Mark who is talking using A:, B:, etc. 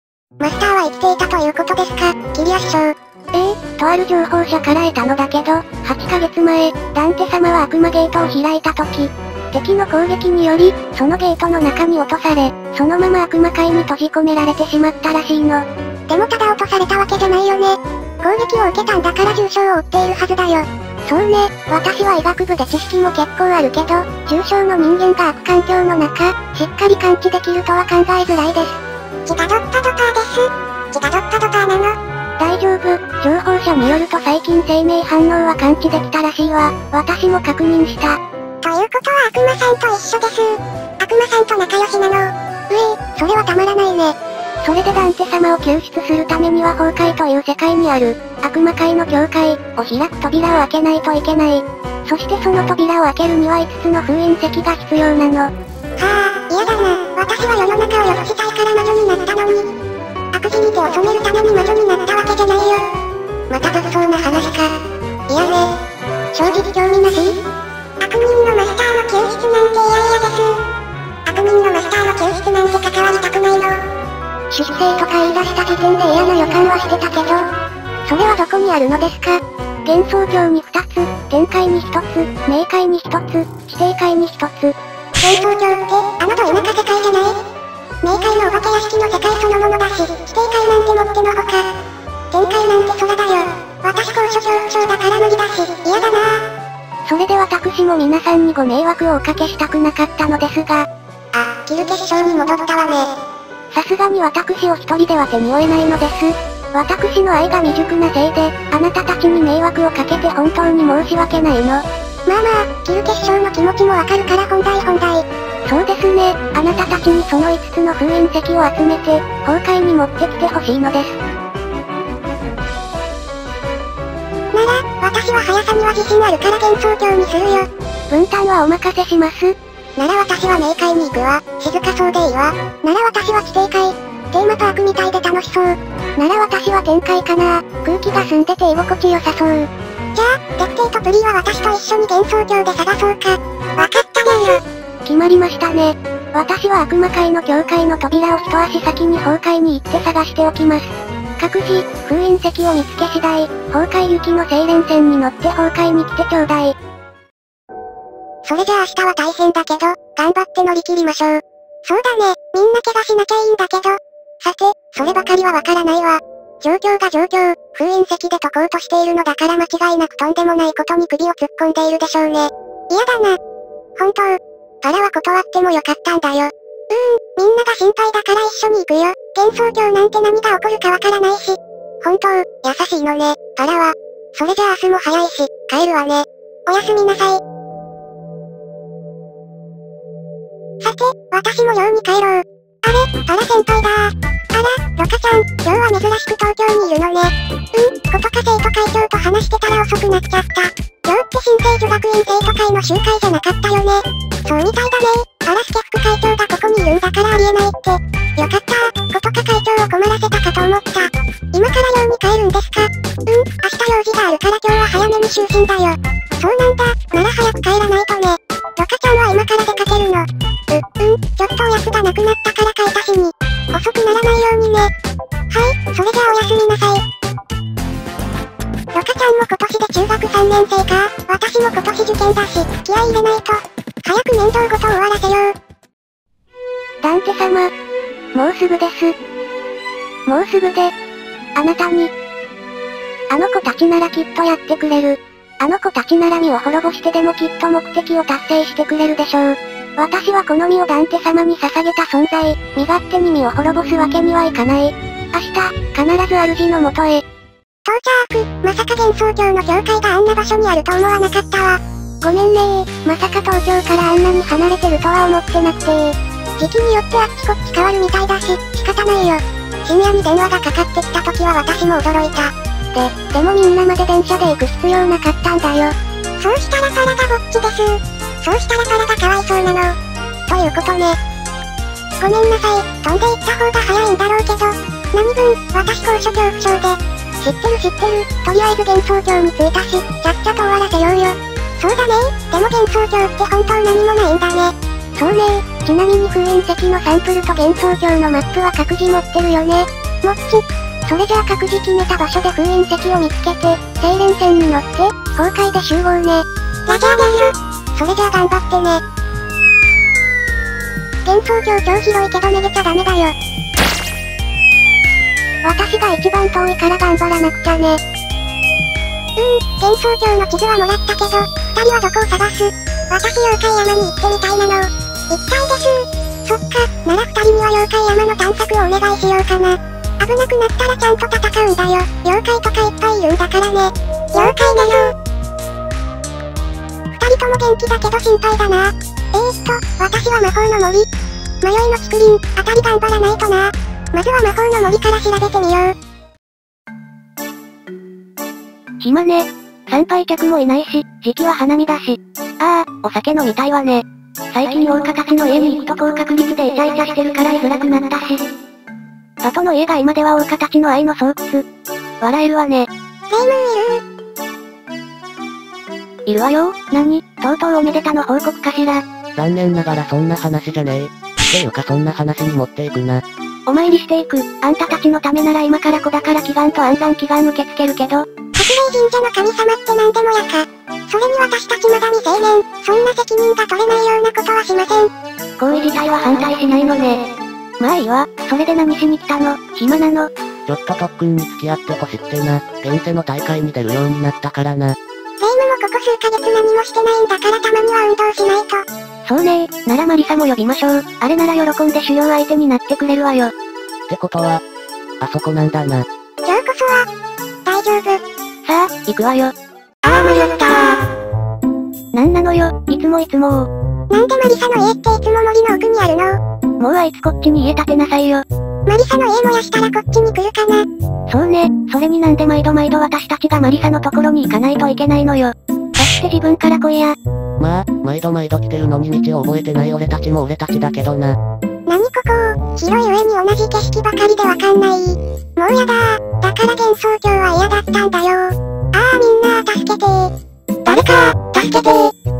A: マスターは生きていたということですか、キリア師匠。え
B: えとある情報者から得たのだけど、8ヶ月前、ダンテ様は悪魔ゲートを開いた時、敵の攻撃により、そのゲートの中に落とされ、そのまま悪魔界に閉じ込められてしまったらしいの。
A: でもただ落とされたわけじゃないよね。攻撃を受けたんだから重傷を負っているはずだよ。
B: そうね、私は医学部で知識も結構あるけど、重症の人間が悪環境の中、しっかり感知できるとは考えづらいです。
A: 気がドッパドパーです。気がドッパドパーなの。
B: 大丈夫、情報者によると最近生命反応は感知できたらしいわ。私も確認した。
A: ということは悪魔さんと一緒です。悪魔さんと仲良しなの。
B: うえ、それはたまらないね。それでダンテ様を救出するためには崩壊という世界にある、悪魔界の境界を開く扉を開けないといけない。そしてその扉を開けるには5つの封印石が必要なの。は
A: あ、嫌だな。私は世の中を良くしたいから魔女になったのに。悪事に手を染めるために魔女になったわけじゃないよ。また物騒な話か。いやね。正直興味なし出
B: 生とか言い出した時点で嫌な予感はしてたけど、それはどこにあるのですか？幻想郷に2つ、天界に1つ、冥界に1つ、地底界に1つ。
A: 幻想郷って、あのど田舎世界じゃない？冥界のお化け屋敷の世界そのものだし、地底界なんてもってのほか。天界なんて空だよ。私高所恐怖症だから無理だし、嫌だな
B: それで私も皆さんにご迷惑をおかけしたくなかったのですが。
A: あ、キル結晶に戻ったわね。
B: さすがに私を一人では手に負えないのです。私の愛が未熟なせいで、あなたたちに迷惑をかけて本当に申し訳ないの。まあま
A: あ、キル結晶の気持ちもわかるから本題本題。
B: そうですね、あなたたちにその5つの封印石を集めて、崩壊に持ってきてほしいのです。
A: 私は速さには自信あるから幻想郷にするよ。
B: 分担はお任せします。
A: なら私は冥界に行くわ。静かそうでいいわ。なら私は地底界。テーマパークみたいで楽しそう。
B: なら私は天界かな。空気が澄んでて居心地良さそう。
A: じゃあ、デクテイとプリーは私と一緒に幻想郷で探そうか。わかったねよ。
B: 決まりましたね。私は悪魔界の境界の扉を一足先に崩壊に行って探しておきます。各自、封印石を見つけ次第、崩壊行きの精錬船に乗って崩壊に来てちょうだい。
A: それじゃあ明日は大変だけど、頑張って乗り切りましょう。そうだね、みんな怪我しなきゃいいんだけど。さて、そればかりはわからないわ。状況が状況、封印石で解こうとしているのだから間違いなくとんでもないことに首を突っ込んでいるでしょうね。嫌だな。本当。パラは断ってもよかったんだよ。うーん、みんなが心配だから一緒に行くよ。幻想郷なんて何が起こるかわからないし。本当、優しいのね、パラは。それじゃあ明日も早いし、帰るわね。おやすみなさい。さて、私も寮に帰ろう。あれ、パラ先輩だあら、ロカちゃん、今日は珍しく東京にいるのね。うん、ことか生徒会長と話してたら遅くなっちゃった。寮って新生女学院生徒会の集会じゃなかったよね。そうみたいだね。アラスケ副会長がここにいるんだからありえないって。よかったことか会長を困らせたかと思った。今から寮に帰るんですか？うん、明日用事があるから今日は早めに就寝だよ。そうなんだ、なら早く帰らないとね。ちょっとおやつがなくなったから買い足しに。遅くならないようにね。はい、それじゃあおやすみなさい。ロカちゃんも今年で中学3年生か。私も今年受験だし、気合い入れないと。早く面倒ごと終わらせよう。
B: ダンテ様。もうすぐです。もうすぐで、あなたに。あの子たちならきっとやってくれる。あの子たちなら身を滅ぼしてでもきっと目的を達成してくれるでしょう。私はこの身をダンテ様に捧げた存在、身勝手に身を滅ぼすわけにはいかない。明日、必ず主のもとへ。
A: 到着まさか幻想郷の教会があんな場所にあると思わなかったわ。
B: ごめんねー。まさか東京からあんなに離れてるとは思ってなくて
A: 時期によってあっちこっち変わるみたいだし、仕方ないよ。深夜に電話がかかってきた時は私も驚いた。
B: で、でもみんなまで電車で行く必要なかったんだよ。
A: そうしたら空がぼっちです。そうしたら空がかわいそうなの。ということね。ごめんなさい、飛んで行った方が早いんだろうけど、何分、私高所恐怖症で、知ってる知ってる。とりあえず幻想郷に着いたし、ちゃっちゃと終わらせようよ。そうだねでも幻想郷って本当何もないんだね。
B: そうねちなみに封印石のサンプルと幻想郷のマップは各自持ってるよね。
A: もっち、
B: それじゃあ各自決めた場所で封印石を見つけて、精錬船に乗って、航海で集合ね。
A: ラジャーベル。
B: それじゃあ頑張ってね。
A: 幻想郷超広いけどめげちゃダメだよ。
B: 私が一番遠いから頑張らなくちゃね。
A: うーん、幻想郷の地図はもらったけど、二人はどこを探す？私妖怪山に行ってみたいなの。行きたいですそっか、なら二人には妖怪山の探索をお願いしようかな。危なくなったらちゃんと戦うんだよ。妖怪とかいっぱいいるんだからね。妖怪だよ。二人とも元気だけど心配だな。えー、っと、私は魔法の森。迷いの竹林、あたり頑張らないとな。まずは魔法の森から調べてみよう。
B: 暇ね。参拝客もいないし、時期は花見だし。ああ、お酒飲みたいわね。最近大方たちの家に行くと高確率でイチャイチャしてるから居づらくなったし。里の家が今では大方ちの愛の巣窟。笑えるわね。
A: レイム
B: いるいるわよ何？とうとうおめでたの報告かしら。
C: 残念ながらそんな話じゃねえ。っていうかそんな話に持っていくな。
B: お参りしていく。あんたたちのためなら今から子宝祈願と安産祈願受け付けるけど。
A: 白霊神社の神様って何でもやか。それに私たちまだ未成年。そんな責任が取れないようなことはしません。
B: 行為自体は反対しないのね。まあいいわ、それで何しに来たの？暇なの？
C: ちょっと特訓に付き合ってほしってな。現世の大会に出るようになったからな。
A: 数ヶ月何もしてないんだからたまには運動しない
B: と。そうねならマリサも呼びましょう。あれなら喜んで修行相手になってくれるわよ。っ
C: てことは、あそこなんだな。
A: 今日こそは、大丈夫。
B: さあ、行くわよ。
A: ああ、迷った
B: なんなのよ、いつもいつも
A: なんでマリサの家っていつも森の奥にあるの？
B: もうあいつこっちに家建てなさいよ。
A: マリサの家燃やしたらこっちに来るかな
B: そうね、それになんで毎度毎度私たちがマリサのところに行かないといけないのよ。だって自分から来いや。
C: まあ、毎度毎度来てるのに道を覚えてない俺たちも俺たちだけどな。
A: 何ここ広い上に同じ景色ばかりでわかんない。もうやだだから幻想郷は嫌だったんだよ。ああみんな助けて誰か助けて